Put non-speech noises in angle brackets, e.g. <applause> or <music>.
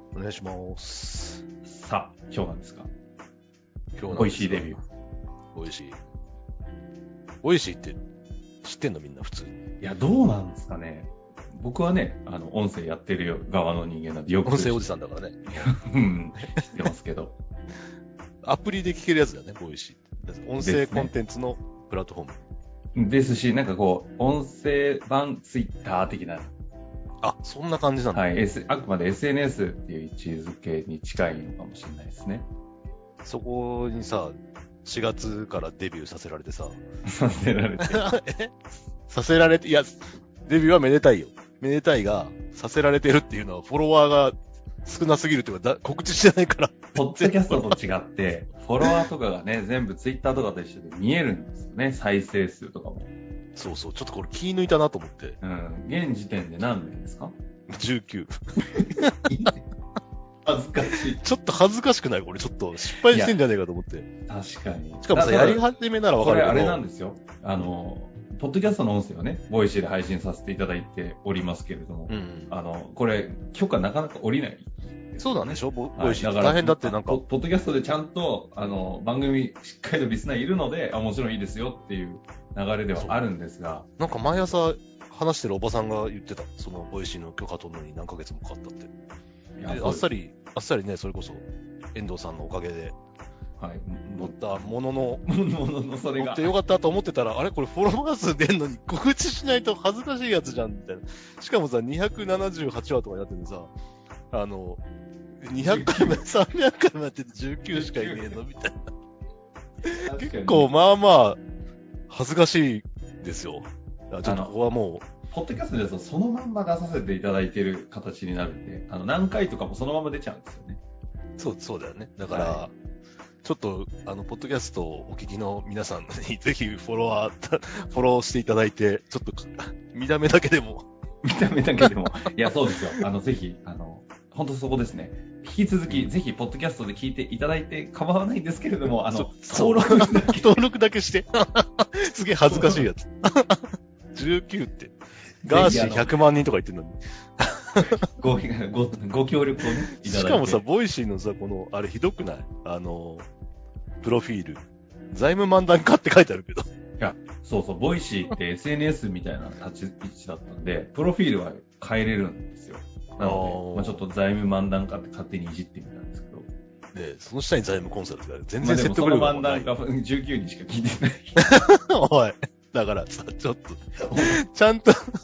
お願いします。す。さあ、今日なんですが、今美味しいデビューー。。美味しい。美味しいって知ってんのみんな普通。いや、どうなんですかね。僕はね、あの、音声やってる側の人間なんで、よく音声 <laughs> お知じさんだからね。うん知ってますけど。アプリで聞けるやつだよね、美味しいって。音声ですねコンテンツのプラットフォーム。ですし、なんかこう、音声版ツイッター的な、あ、そんな感じなんだ。はい、S、あくまで SNS っていう位置づけに近いのかもしれないですね。 <laughs> そこにさ、4月からデビューさせられてさ、させられて。えさせられて、いや、デビューはめでたいよ。めでたいが、させられてるっていうのはフォロワーが少なすぎるっていうか、だ告知してないから。ポッドキャストと違って、フォロワーとかがね、全部ツイッターとかと一緒で見えるんですよね、再生数とかも。そうそう、ちょっとこれ気抜いたなと思って。うん。現時点で何名ですか19。恥ずかしい。ちょっと恥ずかしくない俺ちょっと失敗してんじゃねえかと思って。確かに。しかもさ、だやらり始めならわこかれるけど。あれなんですよ。あの、ポッドキャストの音声をね、ボイシーで配信させていただいておりますけれども、うん。あの、これ、許可なかなか下りない。そうなんでしょはボいボイシー。だから大変だってなんかポ、ポッドキャストでちゃんと、あの、番組、しっかりとリスナーいるので、あ、もちろんいいですよっていう流れではあるんですが、なんか毎朝話してるおばさんが言ってた。そのボイシーの許可取るのに何ヶ月もかかったって。いでやあっさり、あっさりね、それこそ、遠藤さんのおかげではい。乗ったものの、 <laughs> もののそれ乗がって。よかったと思ってたら、あれこれフォロワー数出んのに告知しないと恥ずかしいやつじゃん、みたいな。しかもさ、278話とかになっててさ、あの、200回目、300回 <laughs> 目やってて19しかいねえの、みたいな。結構、、まあまあ、恥ずかしいですよ。あちょっとここはもポッドキャストでそのまんま出させていただいてる形になるんで、あの、何回とかもそのまま出ちゃうんですよね。 <laughs> う、そう、そうだよね。だから、はちょっと、あの、ポッドキャストをお聞きの皆さんに、ぜひフォロワー、フォローしていただいて、ちょっと、見た目だけでも、見た目だけで <laughs> も。いや、そうですよ。あの、ぜひ、あの、本当そこですね。引き続き、ぜひ、ポッドキャストで聞いていただいて構わないんですけれども、あの、そう登録だけ。登録だけして。 <laughs> すげえ恥ずかしいやつ。19って。ガーシーぜひあの100万人とか言ってんのに。ご、 <laughs> ご、ご協力をね、いただいて。しかもさ、、ボイシーのさ、この、あれひどくないあの、プロフィール。財務漫談家って書いてあるけど。そうそう、ボイシーって SNS みたいな立ち位置だったんで、プロフィールは変えれるんですよ。なのおーで、まあ、ちょっと財務漫談家って勝手にいじってみたんですけど、ねその下に財務コンサルって書いてある全まあ、然で説もその得力が漫な談い。家19人しか <laughs> 聞いてない。 <laughs> おい。だからさ、ちょっと、ちゃんと <laughs> 考